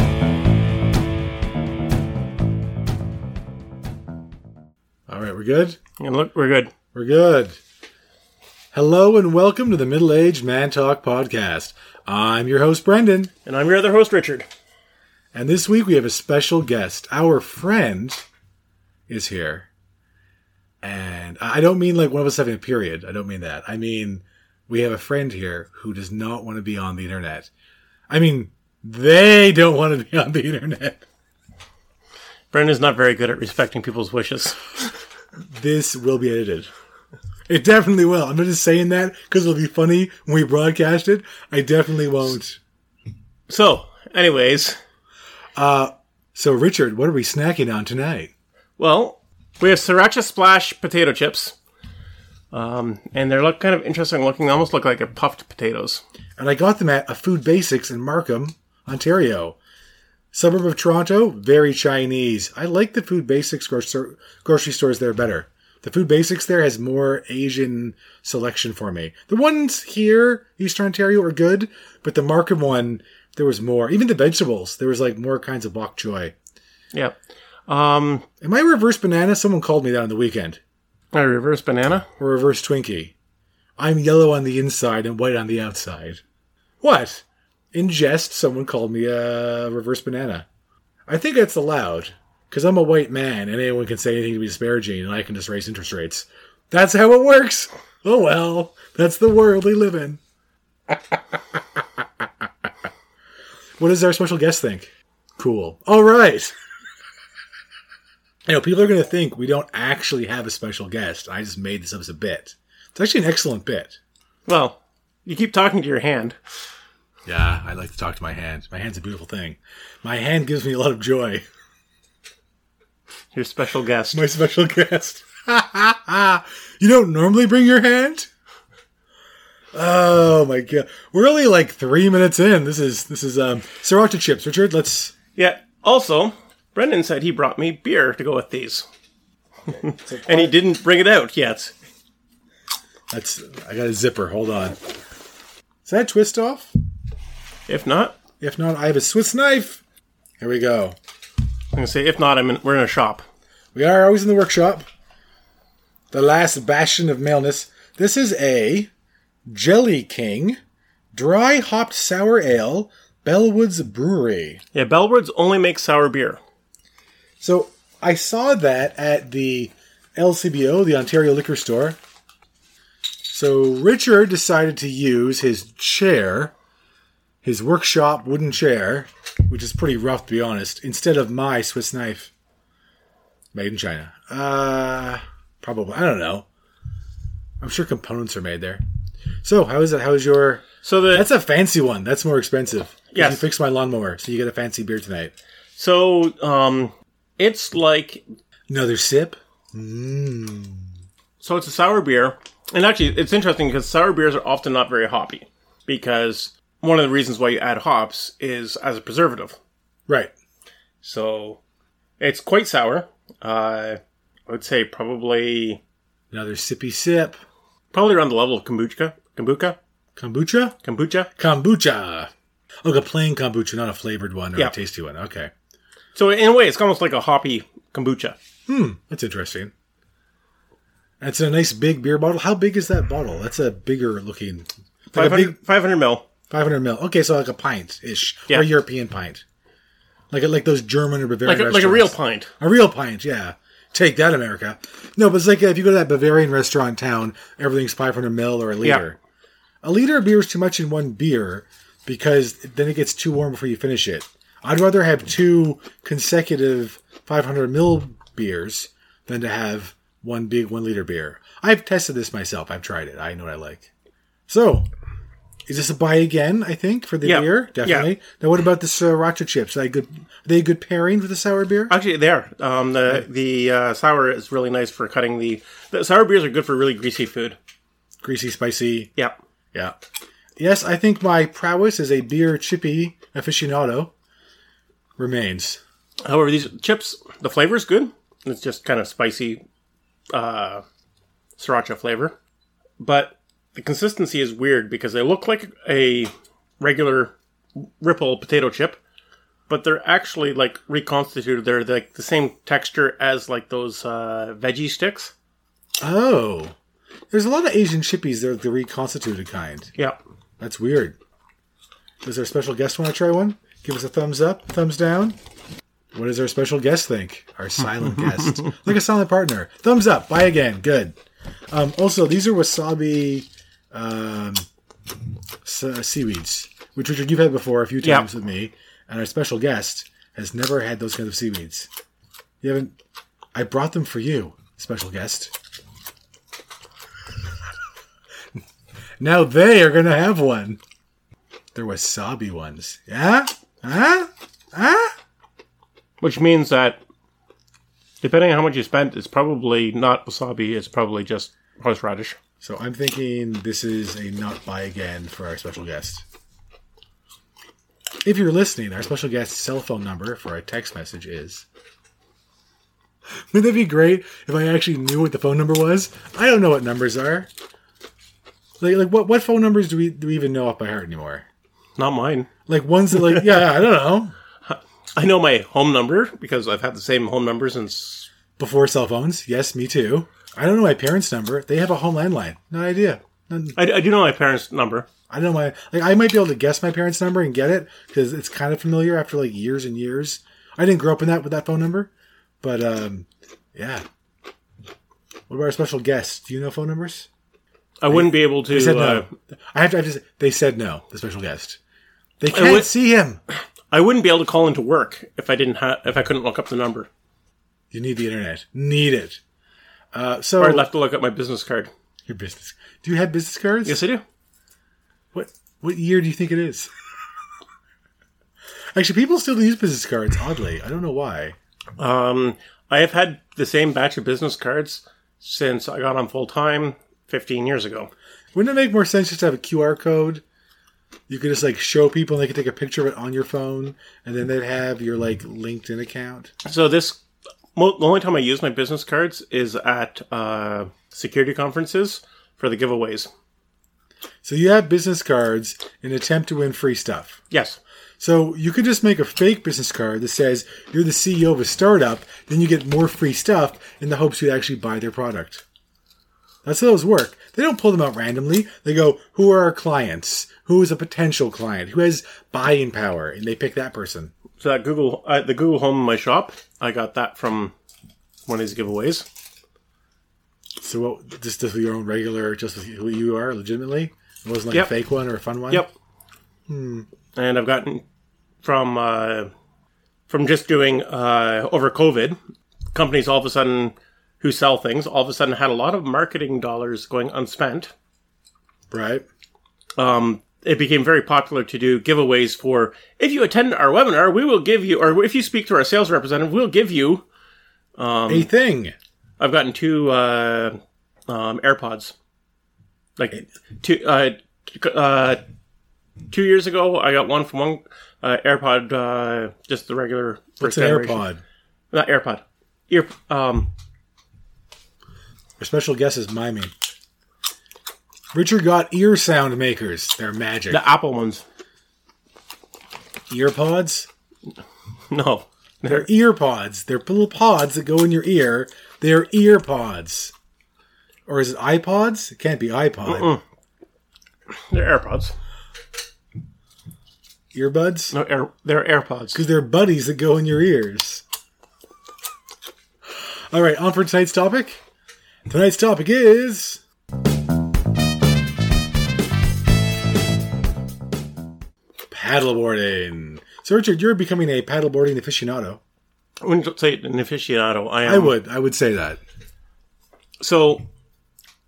All right, we're good? And look, we're good. We're good. Hello and welcome to the Middle Aged Man Talk podcast. I'm your host, Brendan, And I'm your other host, Richard. and this week we have a special guest. Our friend is here. And I don't mean like one of us having a period. I don't mean that. I mean, we have a friend here who does not want to be on the internet. I mean, they don't want to be on the internet. Brendan's not very good at respecting people's wishes. This will be edited. It definitely will. I'm not just saying that because it'll be funny when we broadcast it. I definitely won't. So, anyways, Uh, So, Richard, what are we snacking on tonight? Well, we have Sriracha Splash potato chips. Um, and they're look kind of interesting looking. They almost look like a puffed potatoes. And I got them at a Food Basics in Markham, Ontario. Suburb of Toronto, very Chinese. I like the Food Basics gro- grocery stores there better. The Food Basics there has more Asian selection for me. The ones here, Eastern Ontario, are good, but the Markham one, there was more. Even the vegetables, there was like more kinds of bok choy. Yeah. Um, Am I reverse banana? Someone called me that on the weekend. a reverse banana. Or reverse Twinkie. I'm yellow on the inside and white on the outside. What? In jest, someone called me a reverse banana. I think that's allowed, because I'm a white man and anyone can say anything to be disparaging and I can just raise interest rates. That's how it works. Oh well, that's the world we live in. what does our special guest think? Cool. All right. You know, people are going to think we don't actually have a special guest. I just made this up as a bit. It's actually an excellent bit. Well, you keep talking to your hand. Yeah, I like to talk to my hand. My hand's a beautiful thing. My hand gives me a lot of joy. Your special guest. My special guest. you don't normally bring your hand? Oh my god. We're only like three minutes in. This is this is um sriracha chips. Richard, let's Yeah. Also, Brendan said he brought me beer to go with these. and he didn't bring it out yet. that's I got a zipper. Hold on. Is that a twist off? If not, If not, I have a Swiss knife. Here we go. I'm gonna say if not, I'm in, we're in a shop. We are always in the workshop. The last bastion of maleness. This is a Jelly King dry hopped sour ale, Bellwoods Brewery. Yeah, Bellwoods only makes sour beer. So I saw that at the LCBO, the Ontario Liquor Store. So Richard decided to use his chair, his workshop wooden chair, which is pretty rough to be honest, instead of my Swiss knife. Made in China. Uh probably. I don't know. I'm sure components are made there. So how is it? How is your So the That's a fancy one. That's more expensive. Yes. You fixed my lawnmower, so you get a fancy beer tonight. so um, it's like Another sip? so it's a sour beer, and actually it's interesting because sour beers are often not very hoppy because one of the reasons why you add hops is as a preservative. Right. So it's quite sour. Uh, I would say probably Another sippy sip. probably around the level of kombucha. Kombucha. Kombucha? Kombucha. Kombucha. Oh, a plain kombucha, not a flavored one or Yeah. a tasty one. Okay. So in a way, it's almost like a hoppy kombucha. Hmm, that's interesting. That's a nice big beer bottle. How big is that bottle? That's a bigger looking. Like 500, big 500 mil. 500 mil. Okay, so like a pint ish. Yeah. Or a European pint. Like like those German or Bavarian Like a, like a real pint. A real pint, yeah. Take that, America. No, but it's like uh, if you go to that Bavarian restaurant town, everything's 500 mil or a liter. A liter of beer is too much in one beer because then it gets too warm before you finish it. I'd rather have two consecutive 500 mil beers than to have one big one liter beer. I've tested this myself. I've tried it. I know what I like. So, is this a buy again? I think for the Yeah. beer, definitely. Now, what about the sriracha chips? Are they good? Are they a good pairing for the sour beer? Actually, they are. Um, the the uh, sour is really nice for cutting the. The sour beers are good for really greasy food. Greasy, spicy. Yeah. Yeah. Yes, I think my prowess as a beer chippy aficionado remains. However, these chips, the flavor is good. It's just kind of spicy uh, sriracha flavor. But the consistency is weird because they look like a regular ripple potato chip, but they're actually like reconstituted. They're like the same texture as like those uh, veggie sticks. Oh, there's a lot of Asian chippies. They're the reconstituted kind. Yeah. That's weird. Is there a special guest want to try one? Give us a thumbs up, thumbs down. What does our special guest think? Our silent guest, like a silent partner. Thumbs up. Buy again. Good. Um, also, these are wasabi um, uh, seaweeds, which Richard you've had before a few times with me, and our special guest has never had those kinds of seaweeds. You haven't. I brought them for you, special guest. now they are going to have one. They're wasabi ones. Yeah? Huh? Huh? Which means that depending on how much you spent, it's probably not wasabi, it's probably just horseradish. So I'm thinking this is a not buy again for our special guest. If you're listening, our special guest's cell phone number for a text message is. Wouldn't that be great if I actually knew what the phone number was? I don't know what numbers are. Like, like what, what phone numbers do we do we even know off by heart anymore? Not mine. Like ones that like yeah I don't know I know my home number because I've had the same home number since. before cell phones. Yes, me too. I don't know my parents' number. They have a home landline. No idea. None- I, I do know my parents' number. I don't know my like I might be able to guess my parents' number and get it because it's kind of familiar after like years and years. I didn't grow up in that with that phone number, but um, yeah. What about our special guest? Do you know phone numbers? I wouldn't be able to. They said uh, no. I have to. I say, they said no. The special guest. They can't would- see him. I wouldn't be able to call into work if I didn't have if I couldn't look up the number. You need the internet. Need it. Uh, so Or I'd have to look up my business card. your business. Do you have business cards? Yes, I do. What what year do you think it is? Actually, people still use business cards. Oddly, I don't know why. Um, I have had the same batch of business cards since I got on full time 15 years ago. Wouldn't it make more sense just to have a QR code? You could just like show people and they could take a picture of it on your phone and then they'd have your like LinkedIn account. So this, mo- the only time I use my business cards is at uh, security conferences for the giveaways. So you have business cards in an attempt to win free stuff. Yes. So you could just make a fake business card that says you're the CEO of a startup, then you get more free stuff in the hopes you'd actually buy their product. That's how those work. They don't pull them out randomly. They go, who are our clients? Who is a potential client? Who has buying power? And they pick that person. So that Google, uh, the Google Home in my shop, I got that from one of these giveaways. So what, just with your own regular, just who you are, legitimately? It wasn't like Yep. a fake one or a fun one? Yep. And I've gotten from uh, from just doing uh, over COVID, companies all of a sudden who sell things all of a sudden had a lot of marketing dollars going unspent. Right? Um, it became very popular to do giveaways for if you attend our webinar, we will give you, or if you speak to our sales representative, we'll give you. a thing. I've gotten two uh, um, AirPods. Like two uh, uh, two years ago, I got one from one uh, AirPod, uh, just the regular What's first an generation. AirPod? Not AirPod. Ear. Um. Our special guest is miming. Richard got ear sound makers. They're magic. The Apple ones. Ear pods? No. They're ear pods. They're little pods that go in your ear. They're ear pods. Or is it iPods? It can't be iPod. They're AirPods. Earbuds? No, air. They're AirPods. Because they're buddies that go in your ears. All right, on for tonight's topic. Tonight's topic is. Paddleboarding. So, Richard, you're becoming a paddleboarding aficionado. I wouldn't say an aficionado. I am. I would. I would say that. So